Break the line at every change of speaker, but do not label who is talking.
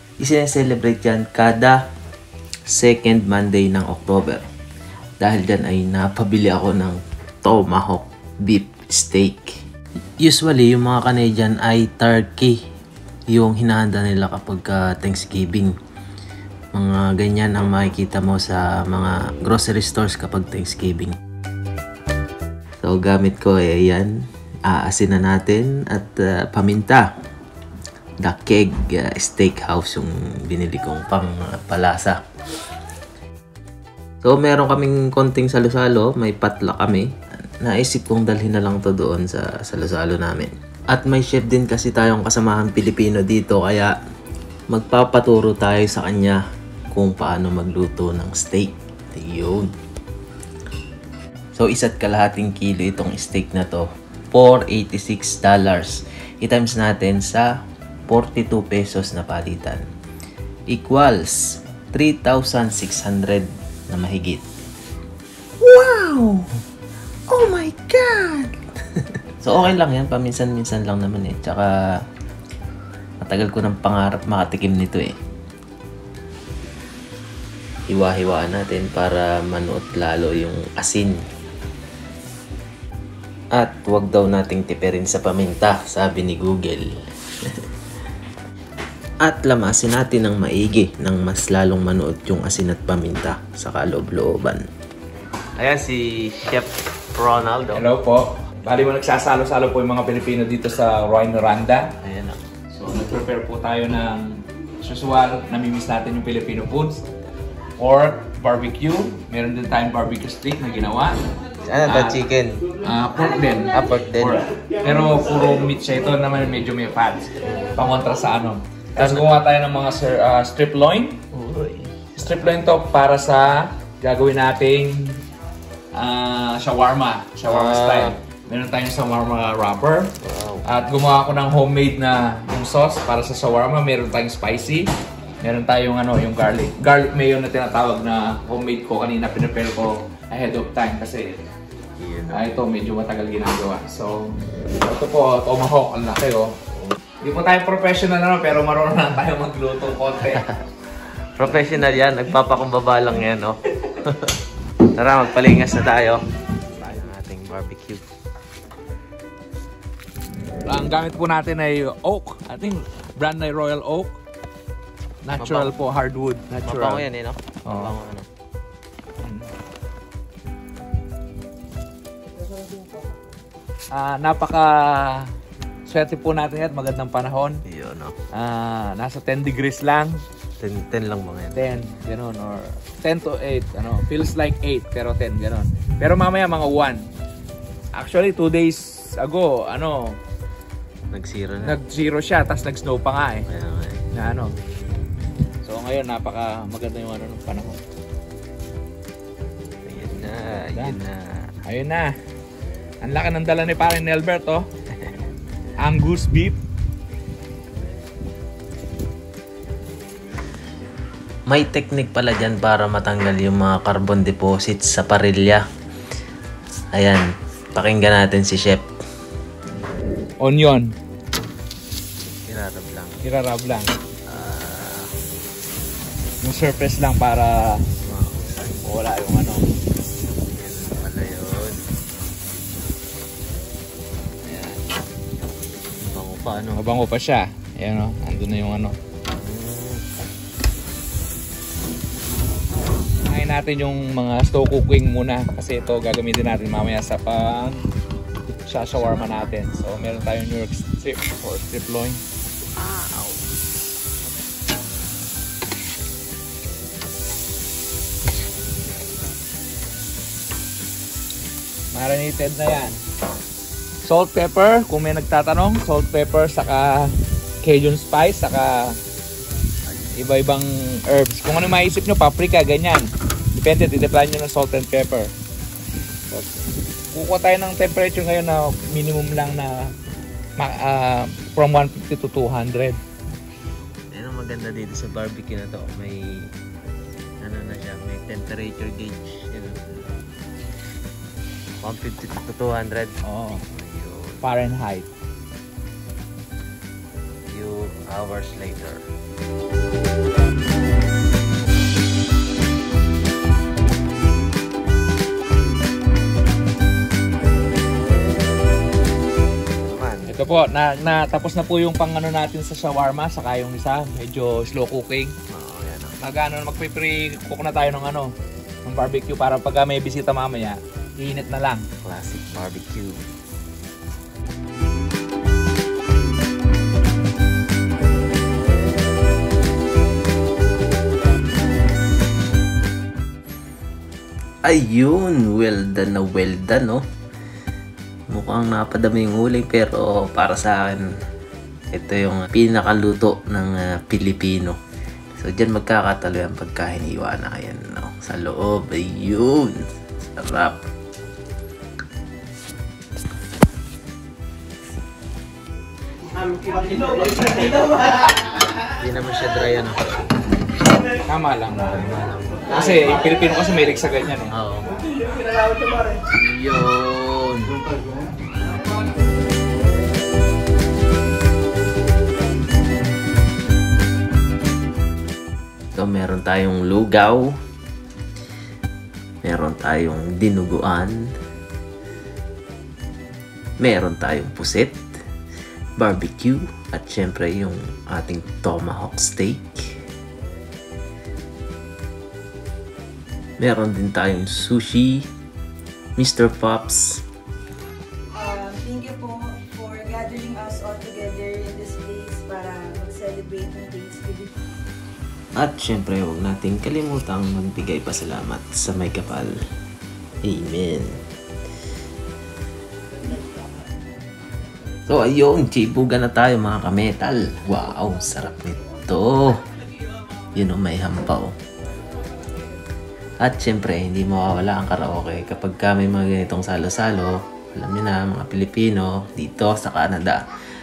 isineselebrate yan kada second Monday ng October. Dahil dyan ay napabili ako ng tomahawk beef steak. Usually, yung mga Canadian ay turkey yung hinahanda nila kapag ka Thanksgiving. Mga ganyan ang makikita mo sa mga grocery stores kapag Thanksgiving. So, gamit ko ay yan. Aasin na natin at uh, paminta. The Keg uh, Steakhouse yung binili kong pang uh, palasa. So, meron kaming konting salo-salo. May patla kami. Naisip kong dalhin na lang to doon sa salo-salo namin. At may chef din kasi tayong kasamahan Pilipino dito kaya magpapaturo tayo sa kanya kung paano magluto ng steak. Yun. So, isa't kalahating kilo itong steak na to. $486. I-times natin sa 42 pesos na palitan. Equals 3,600 na mahigit. Wow! Oh my God! so, okay lang yan. Paminsan-minsan lang naman eh. Tsaka, matagal ko ng pangarap makatikim nito eh. Hiwa-hiwaan natin para manuot lalo yung asin at wag daw nating tiperin sa paminta, sabi ni Google. at lamasin natin ng maigi nang mas lalong manuot yung asin at paminta sa kaloob-looban. Ayan si Chef Ronaldo.
Hello po. Bali mo nagsasalo-salo po yung mga Pilipino dito sa Roy Noranda.
Ayan na.
So nag-prepare po tayo ng usual, namimiss natin yung Filipino foods. Pork, barbecue, meron din tayong barbecue steak na ginawa.
Ano to,
Ah,
chicken?
Ah, pork din.
Ah, pork din.
Pero puro meat siya. Ito naman medyo may fats. Pangontra sa ano. Tapos gumawa tayo ng mga sir, ah, strip loin.
Uy.
Strip loin to para sa gagawin nating ah, shawarma. Shawarma
Ah.
style. Meron tayong shawarma wrapper.
Wow.
At gumawa ako ng homemade na yung sauce para sa shawarma. Meron tayong spicy. Meron tayong ano, yung garlic. Garlic mayo na tinatawag na homemade ko kanina. Pinapare ko ahead of time kasi. Ah, ito medyo matagal ginagawa. So, ito po, tomahawk, ang laki oh. Hindi po tayo professional na pero marunong na tayo magluto konti.
Professional yan. Nagpapakumbaba lang yan, oh. Tara, magpalingas na tayo. Tayo ng ating barbecue.
ang gamit po natin ay oak. Ating brand na Royal Oak. Natural po, hardwood. Natural.
Mabango yan, eh, no? Mabango, ano?
Ah, napaka swerte po natin at magandang panahon.
Yun, no?
Ah, nasa 10 degrees lang.
10, 10 lang mga yan.
10, ganun. Or 10 to 8, ano. Feels like 8, pero 10, ganun. Pero mamaya mga 1. Actually, 2 days ago, ano,
Nag-zero na.
nag-zero siya, tapos nag-snow pa nga eh.
Eh.
Na ano. So ngayon, napaka maganda yung ano ng panahon.
Ayun na, ayun na.
Ayun na. Ang laki ng dala ni parin Nelbert, oh. Angus beef.
May technique pala dyan para matanggal yung mga carbon deposits sa parilya. Ayan, pakinggan natin si Chef.
Onion.
Irarab lang.
Irarab lang. yung surface lang para Mabango pa siya. Ayan o, andun na yung ano. Ngayon natin yung mga slow cooking muna kasi ito gagamitin natin mamaya sa pang shawarma natin. So meron tayong New York strip or strip loin. Marinated na yan. Salt, pepper, kung may nagtatanong, salt, pepper, saka Cajun spice, saka iba-ibang herbs. Kung ano maisip nyo, paprika, ganyan. Depende, titiplahan nyo ng salt and pepper. So, kukuha tayo ng temperature ngayon na minimum lang na ah, from 150 to 200.
Yan ang maganda dito sa barbecue na to. May, ano na siya, may temperature gauge. Yan. 150 to 200.
Oo.
Ayun.
Fahrenheit.
Few hours later.
Ito po, na, natapos na po yung pang ano natin sa shawarma, saka yung isa, medyo slow cooking.
Oo, yan o.
Mag ano, magpe-pre cook na tayo ng ano, ng barbecue para pag may bisita mamaya, iinit na lang.
Classic barbecue. Ayun, well done na well done, no? Mukhang napadami yung huli pero para sa akin, ito yung pinakaluto ng ah, Pilipino. So, dyan magkakatalo yung pagkahiniwa na yan, no? Sa loob, ayun. Sarap. Hindi naman siya dry, ano?
Tama lang. Kasi yung Pilipino kasi may sa ganyan eh.
Oo. Yun. So, meron tayong lugaw. Meron tayong dinuguan. Meron tayong pusit. Barbecue. At syempre yung ating tomahawk steak. Meron din tayong sushi, Mr. Pops,
Um, thank you po for gathering us all together in this place para mag-celebrate ng Thanksgiving.
at syempre huwag nating kalimutang magbigay pasalamat sa may kapal. Amen. So ayun, chibuga na tayo mga kametal. Wow, sarap nito. Yun o may hampaw. At syempre, hindi mawawala ang karaoke kapag ka may mga ganitong salo-salo. Alam niyo na, mga Pilipino dito sa Canada.